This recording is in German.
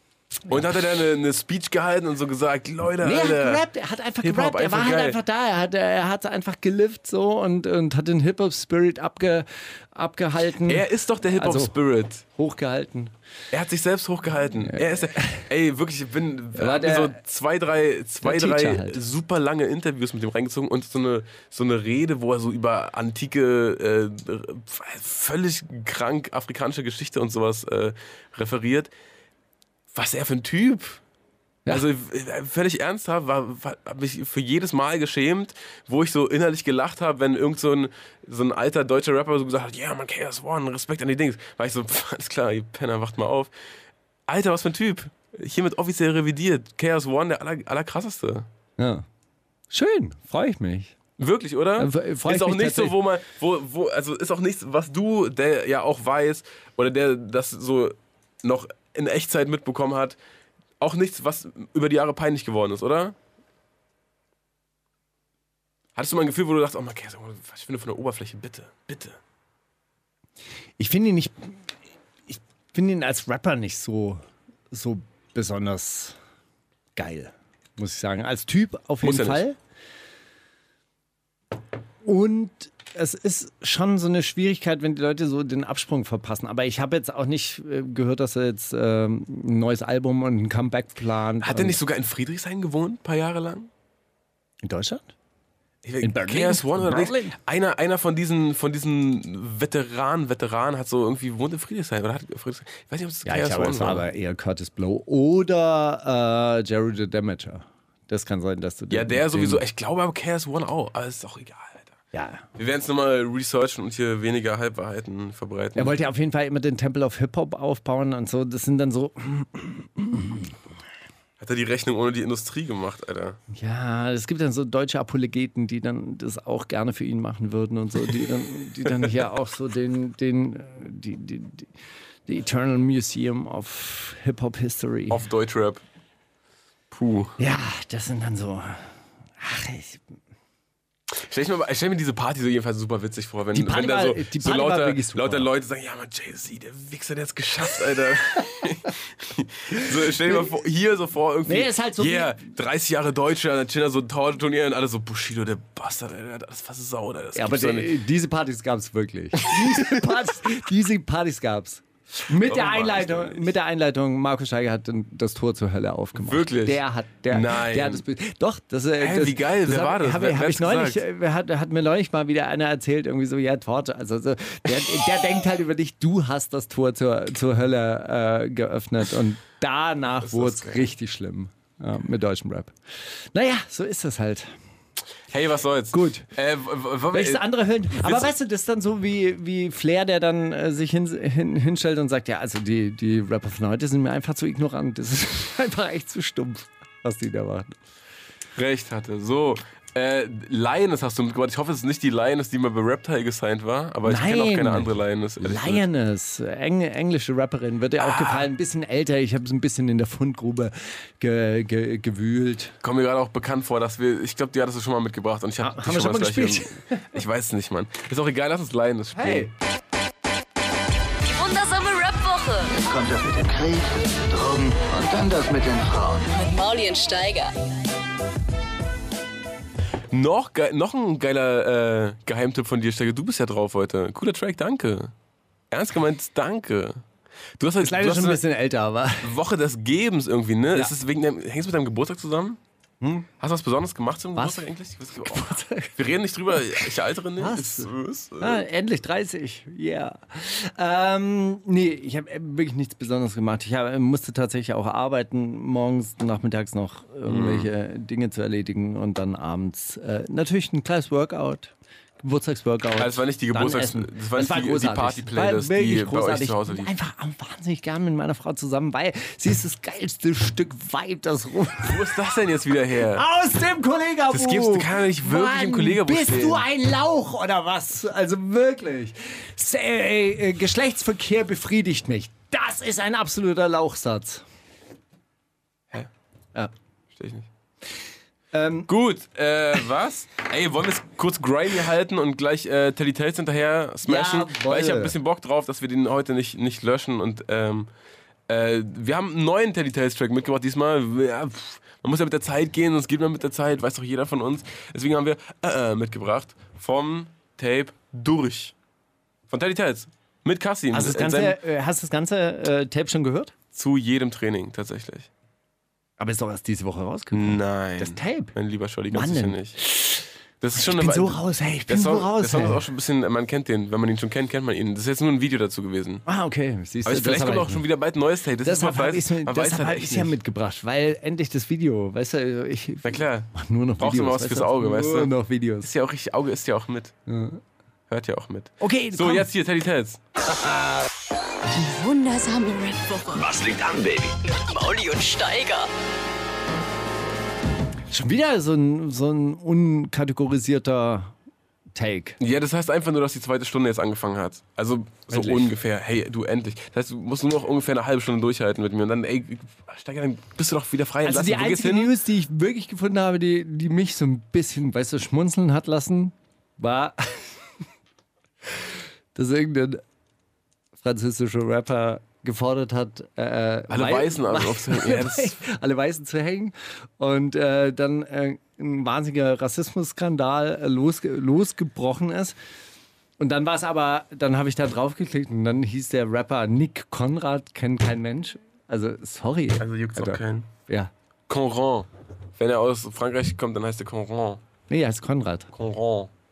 Und hat er dann eine, eine Speech gehalten und so gesagt, Leute, Nee, er hat Alter. gerappt, er hat einfach Hip-Hop gerappt, er war einfach halt geil. einfach da, er hat, er hat einfach gelived so und, und hat den Hip-Hop-Spirit abge, abgehalten, Er ist doch der Also- Hip-Hop-Spirit. hochgehalten. Er hat sich selbst hochgehalten. Er ist, ey, wirklich, ich bin war hab mir der- so zwei, drei, zwei, der drei Teacher halt. super lange Interviews mit ihm reingezogen und so eine, so eine Rede, wo er so über antike, äh, völlig krank afrikanische Geschichte und sowas äh, referiert. Was er für ein Typ. Also äh, völlig ernsthaft, war, war, habe ich für jedes Mal geschämt, wo ich so innerlich gelacht habe, wenn irgend so ein, so ein alter deutscher Rapper so gesagt hat, ja, yeah, man, KS1, Respekt an die Dings. War ich so, pff, alles klar, ihr Penner, wacht mal auf. Alter, was für ein Typ. Hiermit offiziell revidiert. KS1, der aller, allerkrasseste. Ja. Schön, freue ich mich. Wirklich, oder? Äh, fre- freu ich ist auch mich nicht so, tatsächlich. wo man, wo, wo, also ist auch nichts, was du, der ja auch weiß, oder der das so noch in Echtzeit mitbekommen hat, auch nichts, was über die Jahre peinlich geworden ist, oder? Hattest du mal ein Gefühl, wo du dachtest, oh mein Gott, was ich finde von der Oberfläche, bitte, bitte. Ich finde ihn nicht. Ich finde ihn als Rapper nicht so, so besonders geil, muss ich sagen. Als Typ auf Muss jeden ja Fall. Und es ist schon so eine Schwierigkeit, wenn die Leute so den Absprung verpassen. Aber ich habe jetzt auch nicht äh, gehört, dass er jetzt ähm, ein neues Album und ein Comeback plant. Ähm, Hat er Und- nicht sogar in Friedrichshain gewohnt, ein paar Jahre lang? in Deutschland? Ich- In Berlin? KS1 oder In nichts? Berlin? Einer, einer von diesen, von diesen Veteranen, Veteranen hat so irgendwie wohnt in Friedrichshain oder hat Friedrichshain. Ich weiß nicht, ob es Ja, KS1 ich glaube, es war war. aber eher Curtis Blow oder äh, Jerry the Damager. Das kann sein, dass du Ja, den- der den- sowieso. Ich glaube aber KS1 auch. Aber ist auch egal, Alter. Ja, Wir werden es nochmal researchen und hier weniger Halbwahrheiten verbreiten. Er wollte ja auf jeden Fall immer den Temple of Hip-Hop aufbauen und so. Das sind dann so, Hat er die Rechnung ohne die Industrie gemacht, Alter. ja, es gibt dann so deutsche Apologeten, die dann das auch gerne für ihn machen würden und so, die dann, die dann hier auch so den, den, äh, die, die, die, die Eternal Museum of Hip-Hop History. Auf Deutschrap. Puh. Ja, das sind dann so, ach, ich, Stell, ich mir, mal- ich stell mir diese Party so jedenfalls super witzig vor, wenn, Die Party wenn da so, war- die so Party war lauter, wirklich super. lauter Leute sagen, ja, man, Jay-Z, der Wichser, der hat's geschafft, Alter. so, stell dir mal vor, hier so vor, irgendwie, Nee, ist halt so yeah, 30 Jahre Deutscher, dann chillen da so ein Torturnier und alle so, Bushido, der Bastard, Alter, der hat alles fast Sau, Alter. Das ja, aber gibt's doch nicht. die, diese Partys gab's wirklich. diese Partys, diese Partys gab's. Mit der, Warum weiß ich Einleitung, nicht? mit der Einleitung, Markus Steiger hat dann das Tor zur Hölle aufgemacht. Wirklich? Der hat, der, Nein. der hat das, Bild- doch, das, äh, Hä, das, wie geil, wer hab- war das? Hab, Wer- hab wer ich hat's neulich, gesagt? äh, hat, hat mir neulich mal wieder einer erzählt, irgendwie so, ja, Torte, also so, der, der denkt halt über dich, du hast das Tor zur, zur Hölle äh, geöffnet und danach wurde es richtig schlimm. Ja, mit deutschem Rap. Naja, so ist das halt. Hey, was soll's? Gut. Äh, w- w- wollen wir- Welches andere hören? Aber willst- weißt du, das ist dann so wie, wie Flair, der dann äh, sich hin, hin, hinstellt und sagt, ja, also die, die Rapper von heute sind mir einfach zu ignorant. Das ist einfach echt zu stumpf, was die da machen. recht hatte. So. Äh, Lioness hast du mitgebracht. Ich hoffe, es ist nicht die Lioness, die mal bei Reptile gesigned war, aber ich kenne auch Nein. keine andere Lioness. Äh, ehrlich gesagt. Lioness, eng, englische Rapperin, wird Ah. dir auch gefallen. Ein bisschen älter, ich habe es ein bisschen in der Fundgrube ge, ge, gewühlt. Kommt mir gerade auch bekannt vor, dass wir. Ich glaube, die hattest du schon mal mitgebracht und ich habe Ah, haben wir schon mal gespielt? Ich weiß es nicht, Mann. Ist auch egal, lass uns Lioness spielen. Die wundersame Rap-Woche Kommt das mit dem Krieg, Drogen und dann das mit den Frauen. mit Mauli und Steiger. Noch, ge noch ein geiler äh, Geheimtipp von dir, Steiger. Du bist ja drauf heute. Cooler Track, danke. Ernst gemeint, danke. Du hast halt du Leider hast schon ein so eine bisschen älter, aber. Woche des Gebens irgendwie, ne? Ist es wegen deinem, hängst du mit deinem Geburtstag zusammen? Hast du was Besonderes gemacht zum Hm? Was? Geburtstag eigentlich? Ich weiß nicht, oh. Wir reden nicht drüber, ich altere nicht. Was? Ist- ist- Ah, endlich 30, yeah. Ähm, nee, ich habe wirklich nichts Besonderes gemacht. Ich hab, äh, musste tatsächlich auch arbeiten, morgens, nachmittags noch irgendwelche Mhm. Dinge zu erledigen und dann abends äh, natürlich ein kleines Workout. Geburtstagsworkout. Ah, das war nicht die dann Geburtstags- essen. das war nicht die- die großartig. Party-Playlist, War die wirklich bei euch großartig. zu Hause Ich bin lief. einfach auch wahnsinnig gern mit meiner Frau zusammen, weil sie ist das geilste Stück Weib, das rum. Wo ist das denn jetzt wieder her? Aus dem Kollegabuch! Das gibt's- kann doch nicht wirklich im Kollegabuch Bist stehen. du ein Lauch oder was? Also wirklich. Se- äh, äh, Geschlechtsverkehr befriedigt mich. Das ist ein absoluter Lauchsatz. Verstehe ich nicht. Ähm. Gut, äh, was? Ey, wollen wir es kurz grindy halten und gleich äh, Telly Tales hinterher smashen? Jawohl. weil ich habe ein bisschen Bock drauf, dass wir den heute nicht, nicht löschen. Und ähm, äh, wir haben einen neuen Telly Tales Track mitgebracht diesmal. Ja, pff, man muss ja mit der Zeit gehen, sonst geht man mit der Zeit, weiß doch jeder von uns. Deswegen haben wir äh, äh, mitgebracht vom Tape durch. Von Telly Tales. Mit Kassim. Hast du das In seinem- ganze, äh, hast du das ganze äh, Tape schon gehört? zu jedem Training tatsächlich. Aber ist doch erst diese Woche rausgekommen. Nein. Das Tape? Mein lieber Scholli, ganz Mann, sicher denn. nicht. Das ist schon Ich eine bin Wei- so raus, hey, ich Der bin so Song, der raus. Song ist hey. auch schon ein bisschen, man kennt den, wenn man ihn schon kennt, kennt man ihn. Das ist jetzt nur ein Video dazu gewesen. Ah, okay. Siehst Aber du, das vielleicht hab kommt ich auch schon nicht. wieder bald ein neues Tape. Das ist, Deshalb man habe weiß, ich es man weiß halt echt ja nicht. mitgebracht, weil endlich das Video, weißt du, ich Na klar, mach nur noch Brauchst du Videos. mal was fürs Auge, weißt du? Nur noch Videos. ist ja auch richtig, Auge ist ja auch mit. Hört ja auch mit. Okay, So, jetzt hier, Teddy Tels. Wundersame Red Was liegt an, Baby? Mit Mauli und Steiger. Schon wieder so ein, so ein unkategorisierter Take. Ja, das heißt einfach nur, dass die zweite Stunde jetzt angefangen hat. Also so Endlich. ungefähr. Hey, du endlich. Das heißt, du musst nur noch ungefähr eine halbe Stunde durchhalten mit mir. Und dann, ey, Steiger, dann bist du doch wieder frei. Also entlassen. die Wo geht's einzige News, die ich wirklich gefunden habe, die, die mich so ein bisschen, weißt du, schmunzeln hat lassen, war, dass irgendein französischer Rapper gefordert hat, äh, Alle Wei- Weißen also aufzuhängen. Ja, das- alle Weißen zu hängen. Und äh, dann äh, ein wahnsinniger Rassismusskandal äh, losge losgebrochen ist. Und dann war es aber, dann habe ich da drauf geklickt und dann hieß der Rapper Nick Konrad, kennt kein Mensch. Also, sorry. Also juckt's auch Alter. keinen. Ja. Conran. Wenn er aus Frankreich kommt, dann heißt er Conran. Nee, er heißt Konrad. Conran.